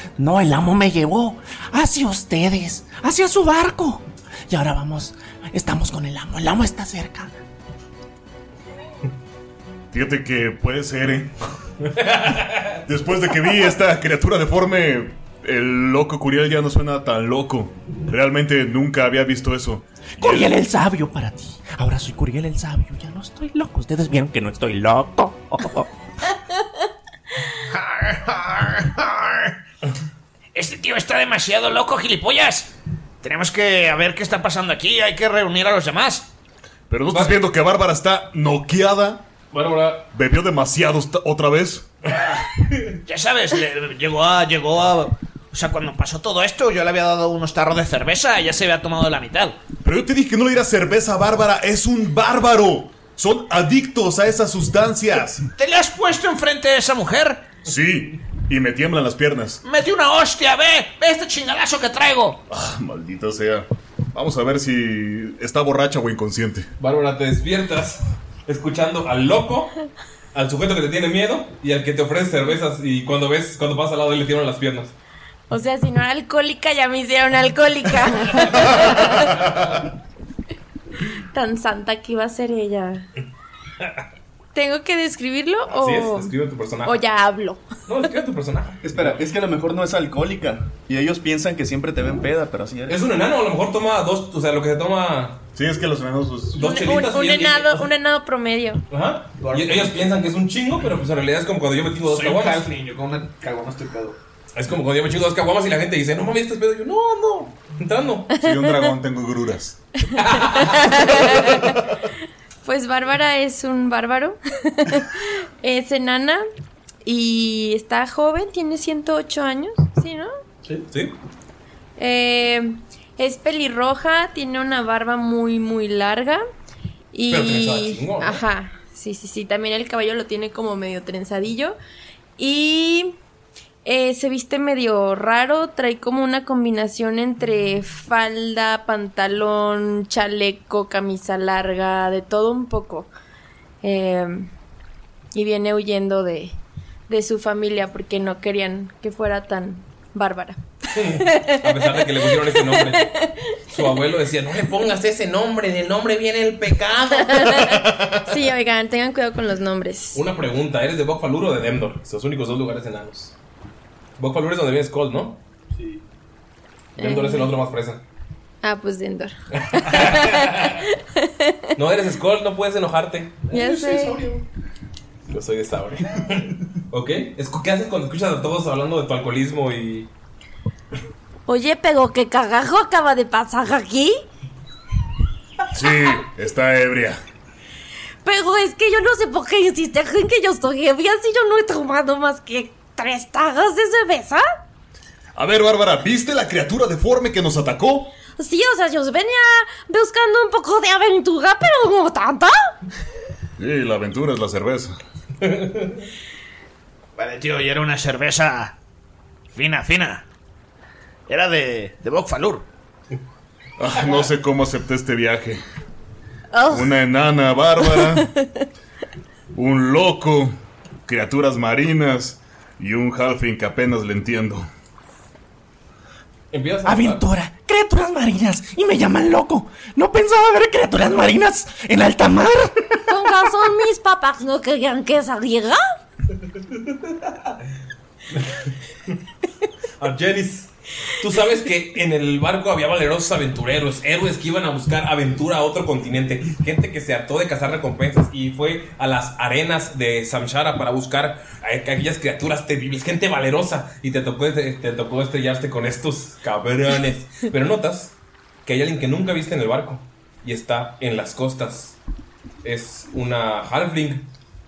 No, el amo me llevó hacia ustedes, hacia su barco. Y ahora vamos, estamos con el amo. El amo está cerca. Fíjate que puede ser, ¿eh? Después de que vi esta criatura deforme, el loco Curiel ya no suena tan loco. Realmente nunca había visto eso. Curiel el sabio para ti. Ahora soy Curiel el sabio. Ya no estoy loco. Ustedes vieron que no estoy loco. Este tío está demasiado loco, gilipollas. Tenemos que a ver qué está pasando aquí. Hay que reunir a los demás. Pero no estás viendo que Bárbara está noqueada. Bárbara. Bebió demasiado esta- otra vez. Ya sabes, le- llegó a. llegó a. O sea, cuando pasó todo esto, yo le había dado unos tarros de cerveza y ya se había tomado la mitad. Pero yo te dije que no le diera cerveza a Bárbara. Es un bárbaro. Son adictos a esas sustancias. ¿Te le has puesto enfrente de esa mujer? Sí, y me tiemblan las piernas. ¡Metí una hostia! ¡Ve! ¡Ve este chingadazo que traigo! Ah, maldita sea. Vamos a ver si está borracha o inconsciente. Bárbara, te despiertas escuchando al loco, al sujeto que te tiene miedo y al que te ofrece cervezas. Y cuando ves, cuando pasas al lado, él le tiran las piernas. O sea, si no era alcohólica, ya me hicieron alcohólica. Tan santa que iba a ser ella. ¿Tengo que describirlo Así o, es, describe tu personaje. o ya hablo? No, es que tu personaje. Espera, es que a lo mejor no es alcohólica. Y ellos piensan que siempre te ven peda, pero así Es un enano, a lo mejor toma dos, o sea, lo que se toma. Sí, es que los enanos, pues. Dos Un, chelitas. un y- y- enado, un enado promedio. Ajá. Y ellos piensan que es un chingo, pero pues en realidad es como cuando yo me chingo dos Soy un caguamas. halfling, yo con una caguama estoy pedo. Es como cuando yo me chingo dos caguamas y la gente dice, no mames, estás pedo. Yo, no, no, entrando. Soy un dragón, tengo gruras. Pues Bárbara es un bárbaro. es enana y está joven, tiene 108 años, ¿sí, no? Sí. Sí. Eh, es pelirroja, tiene una barba muy, muy larga. Y. Ah. Pero trenzada chingón, ¿no? Ajá. Sí, sí, sí. También el caballo lo tiene como medio trenzadillo. Y. eh, se viste medio raro. Trae como una combinación entre falda, pantalón, chaleco, camisa larga, de todo un poco. Eh, y viene huyendo de, de su familia porque no querían que fuera tan bárbara. A pesar de que le pusieron ese nombre. Su abuelo decía, no le pongas ese nombre, del nombre viene el pecado. Sí, oigan, tengan cuidado con los nombres. Una pregunta, ¿eres de Bokfalur o de Demdor? Los únicos dos lugares enanos. Bokfalur es donde viene Skull, ¿no? Sí. Demdor es el otro más fresa. Ah, pues Dendor. No eres Skull, no puedes enojarte. Ya sé. Yo soy de Sabre. ¿Ok? Escu- ¿Qué haces cuando escuchas a todos hablando de tu alcoholismo y. Oye, pero qué cagajo acaba de pasar aquí. Sí, está ebria. Pero es que yo no sé por qué hiciste creen que yo estoy ebria si yo no he tomado más que tres tagas de cerveza. A ver, Bárbara, ¿viste la criatura deforme que nos atacó? Sí, o sea, yo venía buscando un poco de aventura, pero no tanta. Sí, la aventura es la cerveza. Vale, tío, y era una cerveza. fina, fina. Era de. de Bokfalur. Ah, no sé cómo acepté este viaje. Oh. Una enana bárbara, un loco, criaturas marinas y un halfling que apenas le entiendo. Empiezas a. Aventura, criaturas marinas. Y me llaman loco. No pensaba ver criaturas marinas en alta mar. Con razón mis papás no querían que saliera. Argenis. Tú sabes que en el barco había valerosos aventureros, héroes que iban a buscar aventura a otro continente, gente que se hartó de cazar recompensas y fue a las arenas de Samshara para buscar a aquellas criaturas terribles, gente valerosa. Y te tocó, este, te tocó estrellarte con estos cabrones. Pero notas que hay alguien que nunca viste en el barco y está en las costas. Es una halfling